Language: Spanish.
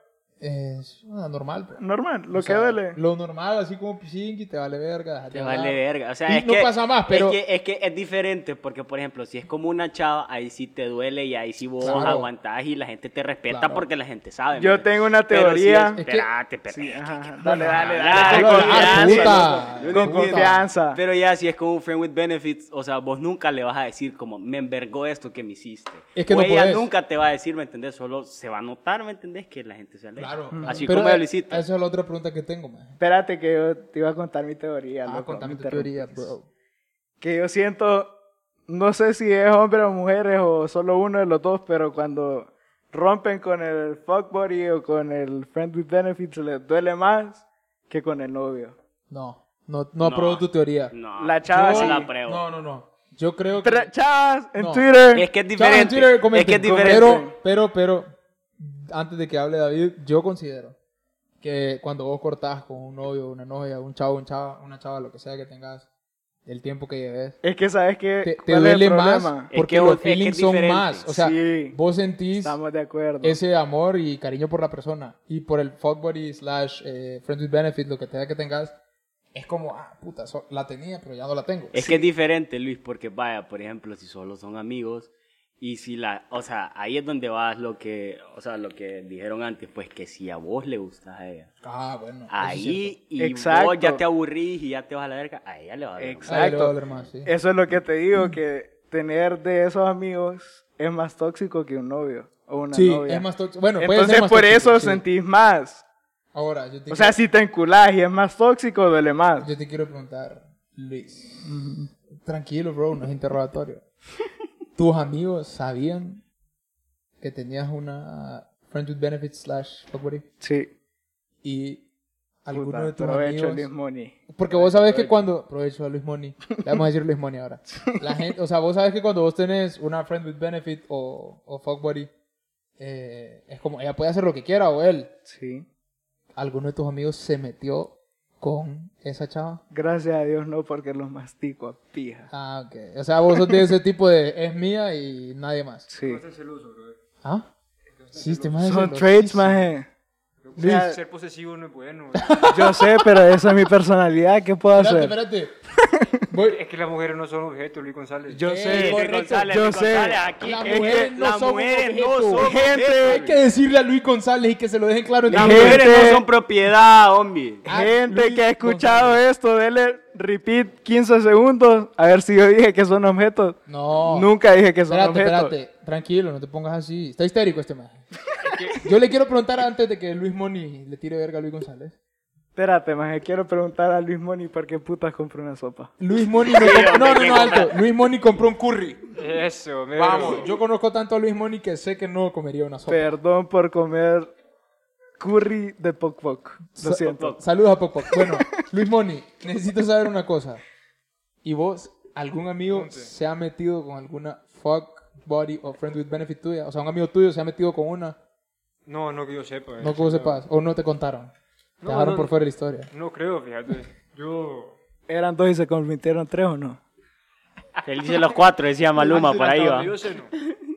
Es ah, normal. pues. Normal, lo O que sea, duele. Lo normal, así como pisinqui, te vale verga. déjate Te hablar. vale verga. O sea, Y es no que, pasa más, pero- Es que, es que es diferente, porque, por ejemplo, si es como una chava, ahí sí te duele y ahí sí vos Claro. aguantás y la gente te respeta Claro. porque porque la gente sabe. Yo tengo una teoría. Es que- Esperate, espérate. Sí, ajá. No, no, Dale, dale, no, dale. no, Con no, confianza. puta. Con No, confianza. Pero ya si es con un friend with benefits, o sea, vos nunca le vas a decir como, me envergó esto que me hiciste. Es que o no ella podés. nunca te va a decir, ¿me entendés? Solo se va a notar, ¿me entendés? Que la gente se alegra. Claro. claro. Así Pero como a- yo lo hiciste. Esa es la otra pregunta que tengo, man. Espérate que yo te iba a contar mi teoría. Ah, loco, contame me tu interrumpí. teoría, bro. Que yo siento, no sé si es hombre o mujeres o solo uno de los dos, pero cuando rompen con el fuckbody o con el friend with benefits les duele más que con el novio. No, no, no apruebo tu teoría. No, La chava yo sí. la apruebo. No, no, no. Yo creo que. Tra- Chavas, en No. Twitter. Es que Chavos es en diferente. Twitter, es que comenten. es diferente. Pero, pero, pero, antes de que hable David, yo considero que cuando vos cortás con un novio, una novia, un chavo, un chava, una chava, lo que sea que tengas, el tiempo que lleves, Es que sabes que te, te ¿cuál es el duele más problema? Es porque que vos- los es que es feelings son diferente. más. O sea, Sí. vos sentís Estamos de acuerdo. ese amor y cariño por la persona y por el fuckbody slash eh, friends with benefit, lo que sea que tengas, es como, ah, puta, so- la tenía, pero ya no la tengo. Es que es diferente, Luis, porque vaya, por ejemplo, si solo son amigos y si la, o sea, ahí es donde vas lo que, o sea, lo que dijeron antes, pues que si a vos le gustas a ella, Ah, bueno. eso es cierto. ahí y Exacto. vos ya te aburrís y ya te vas a la verga, a ella le va a doler. Exacto. Ahí le va a doler más, sí. Eso es lo que te digo, que tener de esos amigos es más tóxico que un novio o una Sí, novia. es más tóxico. Bueno, puede ser Entonces más por tóxico, eso sí. sentís más. Ahora, yo te, O sea, si te enculás y es más tóxico, duele más. yo te quiero preguntar, Luis. Tranquilo, bro, no es interrogatorio. ¿Tus amigos sabían que tenías una Friends with Benefits slash fuckbuddy? Sí. Y alguno Puta, de tus aprovecho amigos... el money. Porque vos sabés que cuando... Aprovecho a Luis Money. Le vamos a decir Luis Money ahora. La gente, o sea, vos sabés que cuando vos tenés una friend with benefit o, o fuckbuddy, eh, es como ella puede hacer lo que quiera o él. Sí. ¿Alguno de tus amigos se metió con esa chava? Gracias a Dios no, porque los mastico a pija. Ah, ok. O sea, vos sos de ese tipo de... Es mía y nadie más. Sí. Bastante celoso, bro. ¿Ah? Sí, este más Son traits, maje. Creo Luis. que Ser posesivo no es bueno. bro. Yo sé, pero esa es mi personalidad. ¿Qué puedo Espérate, hacer? espérate. Voy... Es que las mujeres no son objetos, Luis González. Yo Eh, sé. Luis González, yo Luis sé. González, aquí Las es que mujeres no las somos mujeres no objetos. son Hay objetos. que decirle a Luis González y que se lo dejen claro. en Las Twitter. mujeres no Gente. son propiedad, hombre. Ah, Gente Luis que ha escuchado González. esto, dele repeat 15 segundos. A ver si yo dije que son objetos. No. Nunca dije que son Espérate, objetos. espérate. Tranquilo, no te pongas así. Está histérico este man. Yo le quiero preguntar antes de que Luis Moni le tire verga a Luis González. Espérate, maje. Quiero preguntar a Luis Moni por qué putas compró una sopa. Luis Moni no, comp- no, no, no, alto. Luis Moni compró un curry. Eso, mero. Vamos, yo conozco tanto a Luis Moni que sé que no comería una sopa. Perdón por comer curry de Poc Poc. Lo Sa- siento. Saludos a Popo. Bueno, Luis Moni, necesito saber una cosa. ¿Y vos, algún amigo se ha metido con alguna fuck body o friend with benefit tuya? O sea, un amigo tuyo se ha metido con una, No, no que yo sepa. no eh. que vos sepas, o no te contaron. Te No, dejaron no, por no. fuera de la historia. No creo, fíjate. Yo. ¿Eran dos y se convirtieron en tres o no? Felices los cuatro, decía Maluma, por ahí Hasta va. donde Yo sé, no.